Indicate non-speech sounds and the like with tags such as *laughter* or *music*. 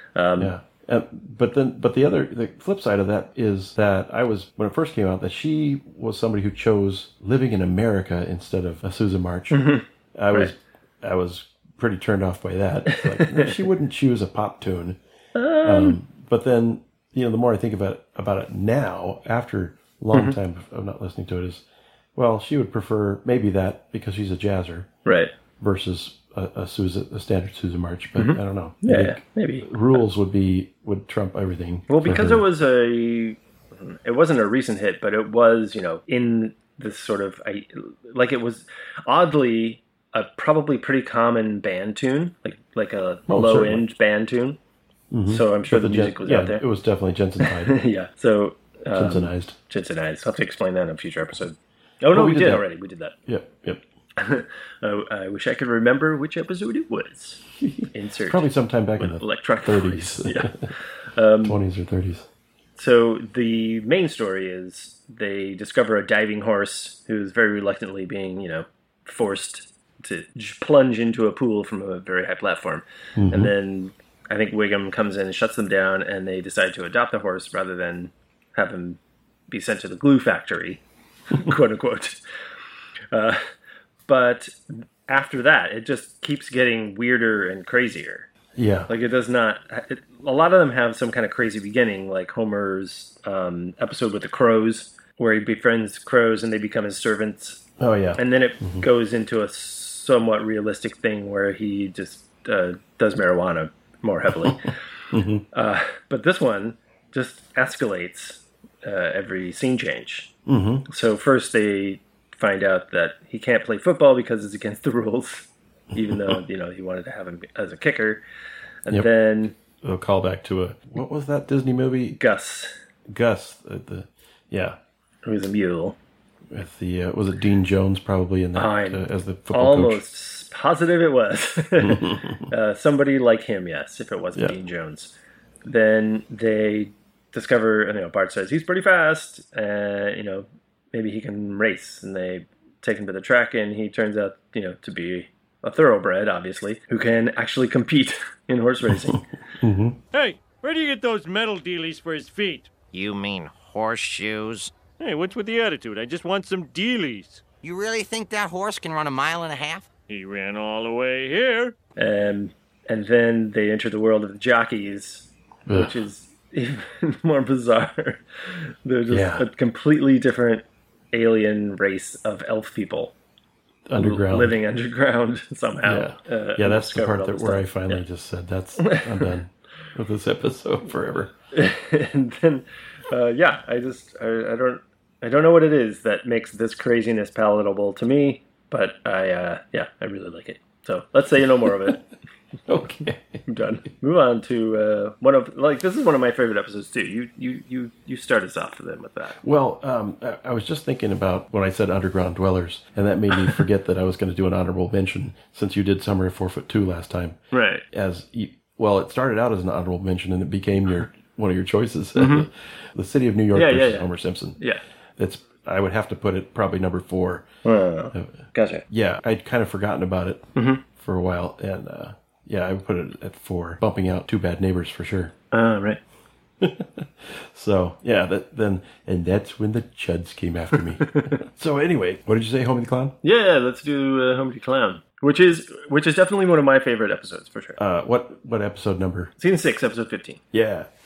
Yeah. Uh, but then, but the other, the flip side of that is that I was when it first came out that she was somebody who chose living in America instead of a Susan March. Mm-hmm. I was, I was pretty turned off by that. It's Like, no, she wouldn't choose a pop *laughs* tune. Um, but then, you know, the more I think about about it now, after a long Mm-hmm. time of- of not listening to it, is well, she would prefer maybe that because she's a jazzer Right. versus a, a Susan, a standard Susan March. But I don't know. I Mm-hmm. Yeah, think- yeah, maybe. rules would be would trump everything. Well, because Mm-hmm. it was a, it wasn't a recent hit, but it was you know in this sort of I like it was oddly a probably pretty common band tune, like like a Oh, low certainly. Mm-hmm. end band tune. So I'm sure the music was yeah, out there. it was definitely Jensenized. *laughs* yeah. So uh, Jensenized. Jensen and I I'll have to explain that in a future episode. Oh no, we we, did did that. already. We did that. Yep, yep. Uh, I wish I could remember which episode it *laughs* was. Insert Probably sometime back in the electronic thirties, voice. *laughs* Yeah. twenties or thirties. So the main story is they discover a diving horse who's very reluctantly being, you know, forced to j- plunge into a pool from a very high platform. And then I think Wiggum comes in and shuts them down, and they decide to adopt the horse rather than have him be sent to the glue factory, quote unquote. Uh, but after that, it just keeps getting weirder and crazier. Yeah, Like it does not. It, a lot of them have some kind of crazy beginning, like Homer's um, episode with the crows, where he befriends crows and they become his servants, oh yeah, and then it goes into a s- somewhat realistic thing where he just uh, does marijuana more heavily. uh, but this one just escalates uh, every scene change. Mm-hmm. So first they find out that he can't play football because it's against the rules, even though you know he wanted to have him as a kicker. And Yep. then A callback to a what was that Disney movie? Gus, Gus. The, the yeah, who's a mule, with the uh, was it Dean Jones probably in that I'm uh, as the football coach. almost Oh, positive it *laughs* was *laughs* uh, somebody like him. Yes, if it wasn't Yeah. Dean Jones, then they discover. You know, Bart says he's pretty fast. Uh, you know, maybe he can race, and they take him to the track, and he turns out you know to be a thoroughbred, obviously, who can actually compete *laughs* in horse *laughs* racing. Hey, where do you get those metal dealies for his feet? You mean horseshoes? Hey, what's with the attitude? I just want some dealies. You really think that horse can run a mile and a half? He ran all the way here. um, and then they enter the world of the jockeys, which is *laughs* even more bizarre. They're just Yeah. a completely different alien race of elf people underground living underground *laughs* somehow. Yeah, uh, yeah, and that's the discovered part all that this where I stuff. finally just said that's I'm *laughs* done with this episode forever. *laughs* Yeah. *laughs* and then, uh, yeah, I just I, I don't I don't know what it is that makes this craziness palatable to me, but I uh, yeah I really like it. So let's say you know more *laughs* of it. Okay, I'm done. Move on to uh, one of like this is one of my favorite episodes too. You you you you start us off then with that. well, um, I, I was just thinking about when I said underground dwellers, and that *laughs* made me forget that I was going to do an honorable mention since you did Summer of Four Foot Two last time. Right. as you, well, it started out as an honorable mention and it became your one of your choices. *laughs* the city of New York Mm-hmm. Yeah, yeah, versus yeah. Homer Simpson. Yeah. That's I would have to put it probably number four. Gotcha. Yeah, I'd kind of forgotten about it Mm-hmm. for a while, and uh, yeah, I would put it at four, bumping out Two Bad Neighbors for sure. Uh, right. So yeah, that, then and that's when the Chuds came after *laughs* me. so anyway, what did you say, Homie the Clown? Yeah. Let's do uh, Homie the Clown, which is which is definitely one of my favorite episodes for sure. Uh, what what episode number? Season six, episode fifteen. Yeah,